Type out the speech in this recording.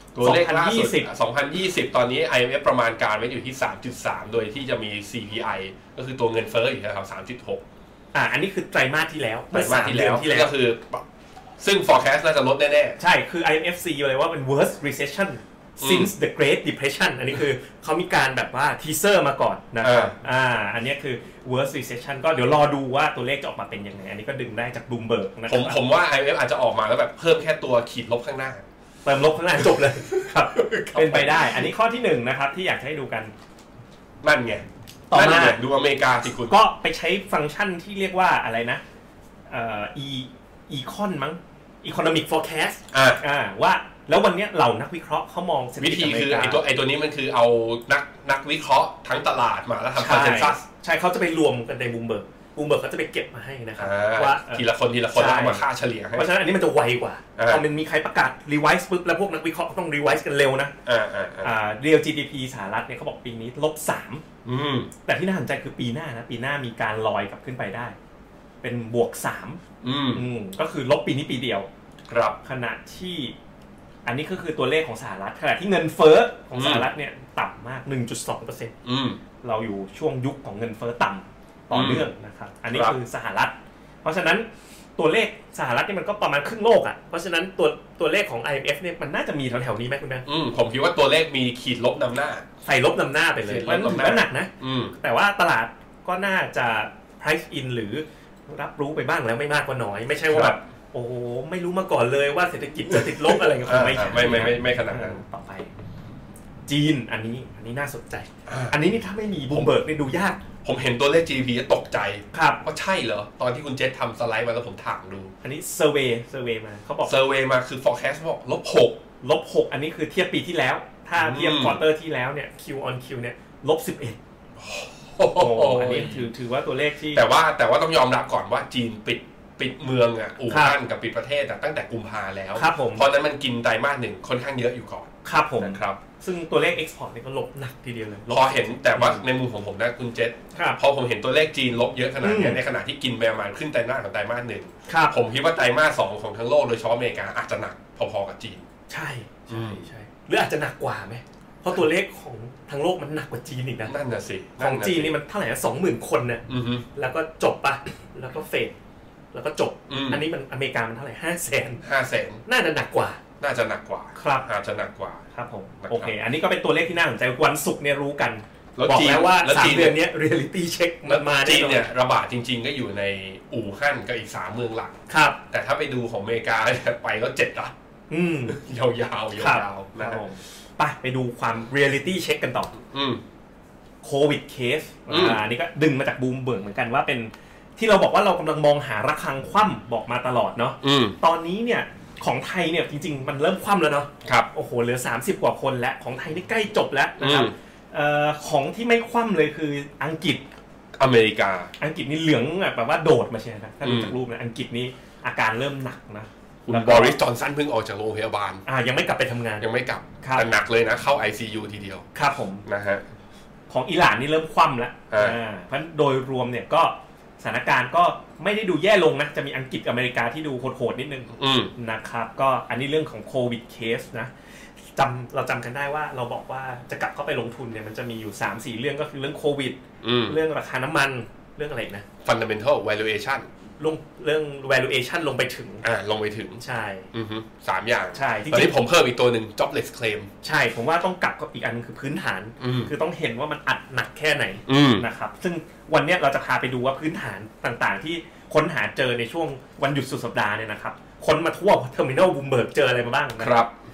ตัวเลขล่าสุด 2020 2020 ตอนนี้ IMF ประมาณการไว้อยู่ที่ 3.3 โดยที่จะมี CPI ก็คือตัวเงินเฟ้ออยู่แถวๆ3.6 อ่ะอันนี้คือไตรมาสที่แล้ว ไตรมาสที่ เดื แล้ อน ว ที่แล้ว ก็คือปรับซึ่ง forecast น่าจะลดแน่ ใช่ คือ IMF c เลยว่าเป็น worst recession อืม since the Great Depression อันนี้คือเขามีการแบบว่าทีเซอร์มาก่อนนะครับอ่า อันเนี้ยคือ worst recession ก็เดี๋ยวรอดูว่าตัวเลขจะออกมาเป็นยังไง อันนี้ก็ดึงได้จาก Bloomberg นะ ๆ ค ผ รั มผมว่า IMF อาจจะออกมาแล้วแบบเพิ่มแค่ตัวขีดลบข้างหน้า เติมลบข้างหน้าจบเลยครับ ครับ เป็นไปได้ อันนี้ข้อที่หนึ่งนะครับ ที่อยากจะให้ดูกัน นั่นไง ต่อมา นั่นไงดูอเมริกาสิคุณ ก็ไปใช้ฟังก์ชันที่เรียกว่าอะไรนะเอ่อ e econ มั้ง economic forecast อ่ะ อ่าว่าแล้ววันเนี้ยเหล่านักวิเคราะห์เขามองเศรษฐ วิ กิจ ธี อเม คือ ริกา ไอตัวไอตัวนี้มันคือเอานักนักวิเคราะห์ทั้งตลาดมาแล้วทำคอนเซนแซส ใช่เขาจะไปรวมกันในบูมเบิร์ก บูมเบิร์กเขาจะไปเก็บมาให้นะครับ อ่า ว่า ทีละคนทีละคน ใช่ แล้วเอามาค่าเฉลี่ยให้ เพราะฉะนั้นอันนี้มันจะไวกว่า อ่า พอมันมีใครประกาศรีไวซ์ปุ๊บแล้วพวกนักวิเคราะห์ต้องรีไวซ์กันเร็วนะ อ่าอ่าอ่า อ่า real GDP สหรัฐเนี่ยเขาบอกปีนี้ลบสาม อืม แต่ที่น่าสนใจคือปีหน้านะปีหน้ามีการลอยกลับขึ้นไปได้ เป็นบวกสาม อืม อืมก็คือลบปีนี้ปีเดียว ครับ ขณะที่อันนี้ก็คือตัวเลขของสหรัฐขณะที่เงินเฟ้อของ อืม สหรัฐเนี่ยต่ำมาก 1.2% อืม เราอยู่ช่วงยุคของเงินเฟ้อต่ำต่อเนื่องนะครับ อันนี้ ครับ คือสหรัฐ เพราะฉะนั้นตัวเลขสหรัฐนี่มันก็ประมาณครึ่งโลกอ่ะ เพราะฉะนั้นตัวตัวเลขของ IMF เนี่ยมันน่าจะมีแถวๆนี้ไหมคุณแม่ อืมผมคิดว่าตัวเลขมีขีดลบนำหน้า ใส่ลบนำหน้าไปเลย ใส่ มัน ลบ ถื นำหน้าอว่าหนักนะ อืม แต่ว่าตลาดก็น่าจะ price in หรือรับรู้ไปบ้างแล้วไม่มากก็น้อย ไม่ใช่ว่า ค แบ รับ บโอ้โหไม่รู้มาก่อนเลยว่าเศรษฐกิจจะติดลบอะไรก็คง อ่า ไม่ใช่ ไม่ไม่ไม่ไม่ขนาดนั้น ต่อไป จีนอันนี้อันนี้น่าสนใจ อ่า อันนี้นี่ถ้าไม่มีบูมเบิร์กนี่ดูยาก ผมเห็นตัวเลข GDP ก็ตกใจ ครับ ว่าใช่เหรอ ตอนที่คุณเจษทำสไลด์มาแล้วผมถามดู อันนี้เซอร์เวย์เซอร์เวย์มาเขาบอก เซอร์เวยมาคือ forecast บอกลบหก ลบหกอันนี้คือเทียบปีที่แล้ว ถ้าเทียบ อืม ควอเตอร์ที่แล้วเนี่ย Q on Q เนี่ยลบสิบเอ็ด โอ้โห โอ้อันนี้ถือถือว่าตัวเลขที่ แต่ว่าแต่ว่าต้องยอมรับก่อนว่าจีนปิดปิดเมืองอ่ะอู่ ครับ ฮั่นกับปิดประเทศอะตั้งแต่กุมภาแล้ว ครับผม เพราะฉะนั้นมันกินไตรมาสหนึ่งค่อนข้างเยอะอยู่ก่อน ครับผม นะครับ ซึ่งตัวเลขเอ็กซ์พอร์ตนี่ก็ลบหนักทีเดียวเลยลบ พอเห็นแต่ว่าในมุมของผมนะคุณเจษ ครับ พอผมเห็นตัวเลขจีนลบเยอะขนาดเนี้ย อืม ในขณะที่กินไปประมาณครึ่งไตรมาสของไตรมาสหนึ่ง ครับ ผมคิดว่าไตรมาสสองของทั้งโลกโดยเฉพาะอเมริกาอาจจะหนักพอๆกับจีน ใช่ อื ใช่ ม ใช่หรืออาจจะหนักกว่าไหมเพราะตัวเลขของทั้งโลกมันหนักกว่าจีนอีกนะ นั่นน่ะสิ ของ ะสิ จีนนี่มันเท่าไหร่สองหมื่นะ20,000 คนเนี่ย อือฮึ แล้วก็จบปะแล้วก็เฟด แล้วก็จบ อืม อันนี้มันอเมริกามันเท่าไหร่ห้าแสน ห้าแสน น่าจะหนักกว่า น่าจะหนักกว่า ครับ อาจจะหนักกว่า ครับผม นะครับ โอเค อันนี้ก็เป็นตัวเลขที่น่าสนใจ วันศุกร์เนี่ยรู้กัน แล้ว บอก จีน แล้วว่า แล้ว สาม จีน เดือนเนี้เรียลิตี้เช็คมันมา จีน แอ เนี่ยระบาดจริง ๆ ก็อยู่ในอู่ฮั่นกับอีกสามเมืองหลัก ครับ แต่ถ้าไปดูของอเมริกาเนี่ยไปแล้วเจ็ดรัฐ อืม ยาวๆยาวๆ ค นะ รับ ฮะ ผมไปไปดูความเรียลิตี้เช็คกันต่อ อืม โควิดเคส อืม อันนี้ก็ดึงมาจากบูมเบิร์กเหมือนกันว่าเป็นที่เราบอกว่าเรากำลังมองหาระฆังคว่ำบอกมาตลอดเนาะ อืม ตอนนี้เนี่ยของไทยเนี่ยจริง ๆ มันเริ่มคว่ำแล้วเนาะ ครับ โอ้โห เหลือ 30 กว่าคนแล้ว ของไทยนี่ใกล้จบแล้วนะครับ อืม เออของที่ไม่คว่ำเลยคืออังกฤษ อเมริกา อังกฤษนี่เหลืองแบบว่าโดดมาเชียวนะ ถ้าดู อืม จากรูปนะ อังกฤษนี่อาการเริ่มหนักนะ คุณ แล้ว บ ก็ อริสจอนสันเพิ่งออกจากโรงพยาบาล อ่า ยังไม่กลับไปทำงาน ยังไม่กลับ ครับ แต่หนักเลยนะ เข้า ICU ทีเดียว ครับผม นะฮะ ของอิหร่านนี่เริ่มคว่ำแล้ว อ่า อ่าเพราะโดยรวมเนี่ยก็สถานการณ์ก็ไม่ได้ดูแย่ลงนะ จะมีอังกฤษกับอเมริกาที่ดูโหดๆนิดนึง อืม นะครับ ก็อันนี้เรื่องของโควิดเคสนะจำเราจำกันได้ว่าเราบอกว่าจะกลับเข้าไปลงทุนเนี่ยมันจะมีอยู่ 3 4 เรื่องก็คือเรื่องโควิด อืม เรื่องราคาน้ำมันเรื่องอะไรอีกนะ fundamental valuation ลงเรื่อง valuation ลงไปถึง อ่าลงไปถึง ใช่ อือฮึสามอย่าง ใช่จริงๆ ตอนนี้ผมเพิ่มอีกตัวหนึ่ง jobless claim ใช่ ผมว่าต้องกลับกับอีกอันหนึ่งคือพื้นฐาน อืม คือต้องเห็นว่ามันอัดหนักแค่ไหน อืม นะครับ ซึ่งวันเนี้ยเราจะพาไปดูว่าพื้นฐานต่างๆ ที่ค้นหาเจอในช่วงวันหยุดสุดสัปดาห์เนี่ยนะครับ ค้นมาทั่วเทอร์มินอลบูมเบิร์กเจออะไรมาบ้างนะ ครับ